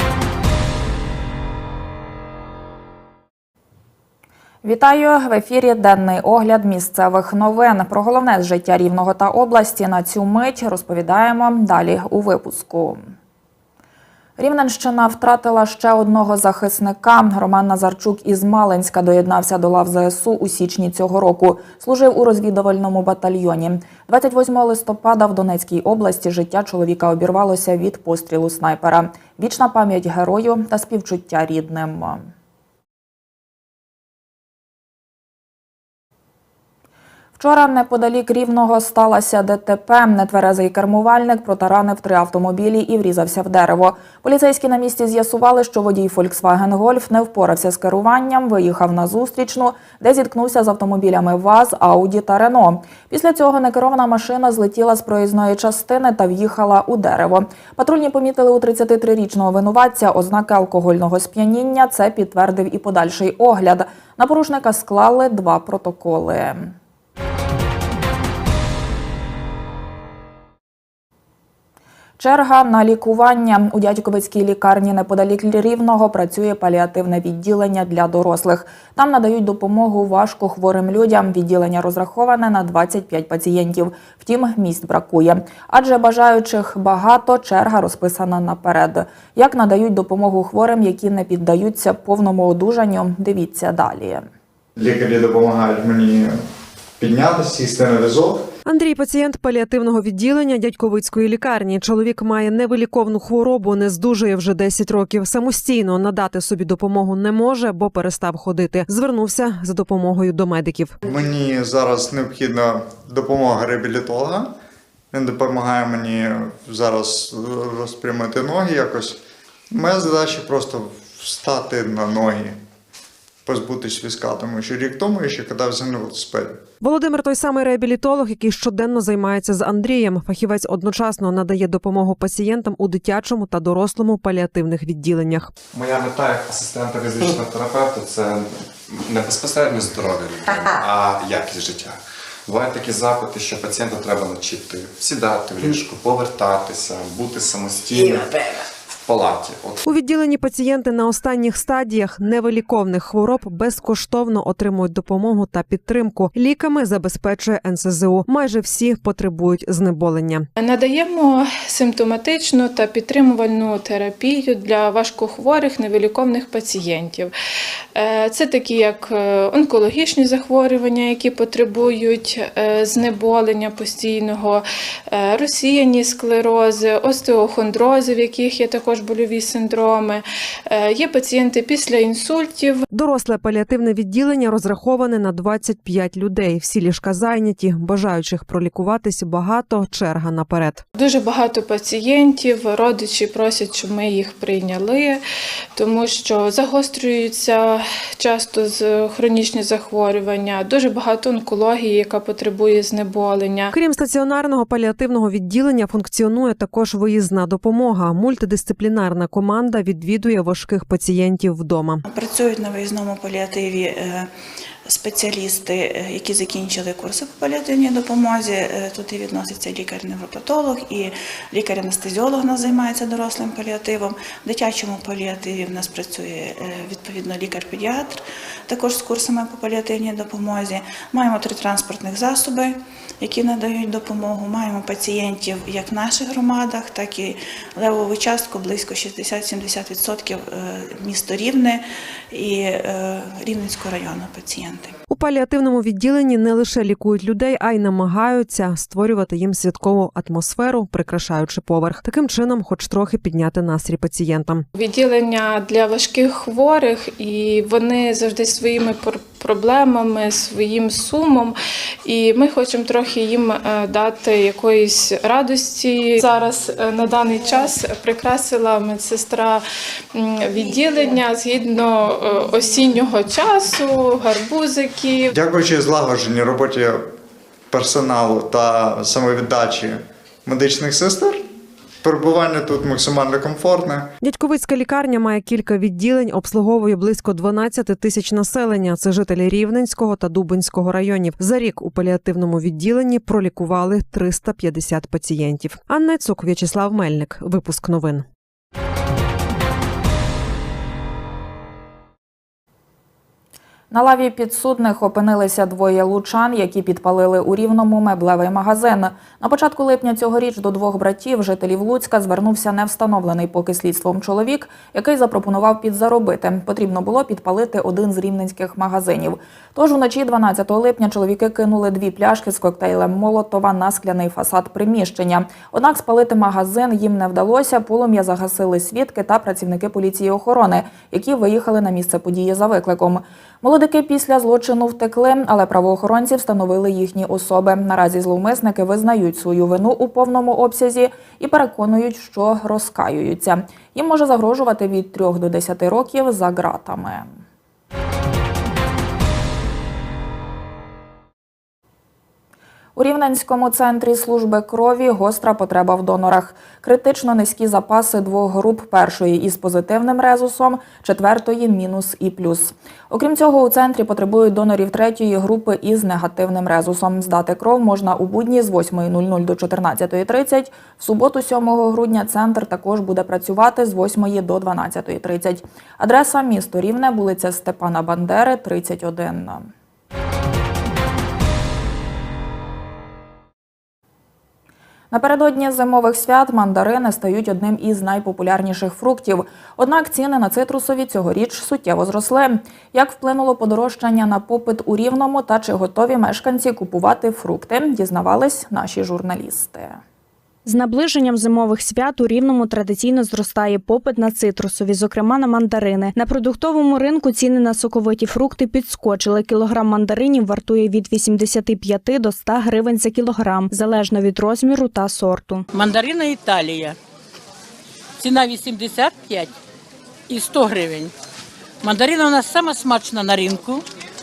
Вітаю в ефірі. Денний огляд місцевих новин. Про головне з життя рівного та області на цю мить розповідаємо далі у випуску. Рівненщина втратила ще одного захисника. Роман Назарчук із Малинська доєднався до лав ЗСУ у січні цього року. Служив у розвідувальному батальйоні. 28 листопада в Донецькій області життя чоловіка обірвалося від пострілу снайпера. Вічна пам'ять герою та співчуття рідним. Вчора неподалік Рівного сталося ДТП. Нетверезий кермувальник протаранив три автомобілі і врізався в дерево. Поліцейські на місці з'ясували, що водій Volkswagen Golf не впорався з керуванням, виїхав на зустрічну, де зіткнувся з автомобілями ВАЗ, Ауді та Рено. Після цього некерована машина злетіла з проїзної частини та в'їхала у дерево. Патрульні помітили у 33-річного винуватця ознаки алкогольного сп'яніння. Це підтвердив і подальший огляд. На порушника склали два протоколи. Черга на лікування у дядьковицькій лікарні неподалік Рівного працює паліативне відділення для дорослих. Там надають допомогу важко хворим людям. Відділення розраховане на 25 пацієнтів. Втім, місць бракує. Адже бажаючих багато, черга розписана наперед. Як надають допомогу хворим, які не піддаються повному одужанню, дивіться далі. Лікарі допомагають мені піднятися, сісти на візок. Андрій пацієнт паліативного відділення дядьковицької лікарні. Чоловік має невиліковну хворобу, не здужує вже 10 років. Самостійно надати собі допомогу не може, бо перестав ходити. Звернувся за допомогою до медиків. Мені зараз необхідна допомога реабілітолога. Він допомагає мені зараз розпрямити ноги якось. Моя задача просто встати на ноги, позбутись візка, тому що рік тому я ще катався на велосипеді. Володимир той самий реабілітолог, який щоденно займається з Андрієм. Фахівець одночасно надає допомогу пацієнтам у дитячому та дорослому паліативних відділеннях. Моя мета як асистента фізичного терапевта це не безпосередньо здоров'я людини, а якість життя. Бувають такі запити, що пацієнта треба навчити сідати в ліжку, повертатися, бути самостійним палаті. От У відділенні пацієнти на останніх стадіях невиліковних хвороб безкоштовно отримують допомогу та підтримку. Ліками забезпечує НСЗУ. Майже всі потребують знеболення. Надаємо симптоматичну та підтримувальну терапію для важкохворих невиліковних пацієнтів. Е, Це такі як е, онкологічні захворювання, які потребують е, знеболення постійного, розсіяні склерози, остеохондрози, в яких є також больові синдроми. Е, Є пацієнти після інсультів, Доросле паліативне відділення розраховане на 25 людей. Всі ліжка зайняті, бажаючих пролікуватись багато. Черга наперед. Дуже багато пацієнтів, родичі просять, щоб ми їх прийняли, тому що загострюються часто з хронічні захворювання, дуже багато онкології, яка потребує знеболення. Крім стаціонарного паліативного відділення, функціонує також виїзна допомога. Мультидисциплінарна команда відвідує важких пацієнтів вдома. Працюють на виїзному паліативі е, спеціалісти, е, які закінчили курси по паліативній допомозі. Е, Туди відноситься лікар-невропатолог і лікар-анестезіолог нас займається дорослим паліативом. В дитячому паліативі в нас працює е, відповідно лікар-педіатр, також з курсами по паліативній допомозі. Маємо три транспортних засоби, які надають допомогу. Маємо пацієнтів як в наших громадах, так і левову частку близько 60-70% е, місто Рівне і Рівненського району пацієнти. У паліативному відділенні не лише лікують людей, а й намагаються створювати їм святкову атмосферу, прикрашаючи поверх. Таким чином, хоч трохи підняти настрій пацієнтам. Відділення для важких хворих, і вони завжди своїми пр- проблемами, своїм сумом. І ми хочемо трохи їм е, дати якоїсь радості. Зараз е, на даний час прикрасила медсестра відділення згідно е, осіннього часу, гарбузиків. Дякуючи злагодженій роботі персоналу та самовіддачі медичних сестер. Перебування тут максимально комфортне. Дядьковицька лікарня має кілька відділень, обслуговує близько 12 тисяч населення. Це жителі Рівненського та Дубинського районів. За рік у паліативному відділенні пролікували 350 пацієнтів. Анна Цук, В'ячеслав Мельник. Випуск новин. На лаві підсудних опинилися двоє лучан, які підпалили у рівному меблевий магазин. На початку липня цьогоріч до двох братів, жителів Луцька, звернувся невстановлений поки слідством чоловік, який запропонував підзаробити. Потрібно було підпалити один з рівненських магазинів. Тож вночі 12 липня чоловіки кинули дві пляшки з коктейлем Молотова на скляний фасад приміщення. Однак спалити магазин їм не вдалося. Полум'я загасили свідки та працівники поліції охорони, які виїхали на місце події за викликом. Молодики після злочину втекли, але правоохоронці встановили їхні особи. Наразі зловмисники визнають свою вину у повному обсязі і переконують, що розкаюються. Їм може загрожувати від 3 до 10 років за ґратами. У Рівненському центрі служби крові гостра потреба в донорах. Критично низькі запаси двох груп першої із позитивним резусом, четвертої мінус і плюс. Окрім цього, у центрі потребують донорів третьої групи із негативним резусом. Здати кров можна у будні з 8.00 до 14.30. В суботу, 7 грудня, центр також буде працювати з 8 до 12.30. Адреса місто Рівне, вулиця Степана Бандери, 31. Напередодні зимових свят мандарини стають одним із найпопулярніших фруктів. Однак ціни на цитрусові цьогоріч суттєво зросли. Як вплинуло подорожчання на попит у Рівному та чи готові мешканці купувати фрукти, дізнавались наші журналісти. З наближенням зимових свят у Рівному традиційно зростає попит на цитрусові, зокрема на мандарини. На продуктовому ринку ціни на соковиті фрукти підскочили. Кілограм мандаринів вартує від 85 до 100 гривень за кілограм, залежно від розміру та сорту. Мандарина Італія. Ціна 85 і 100 гривень. Мандарина у нас сама смачна на ринку,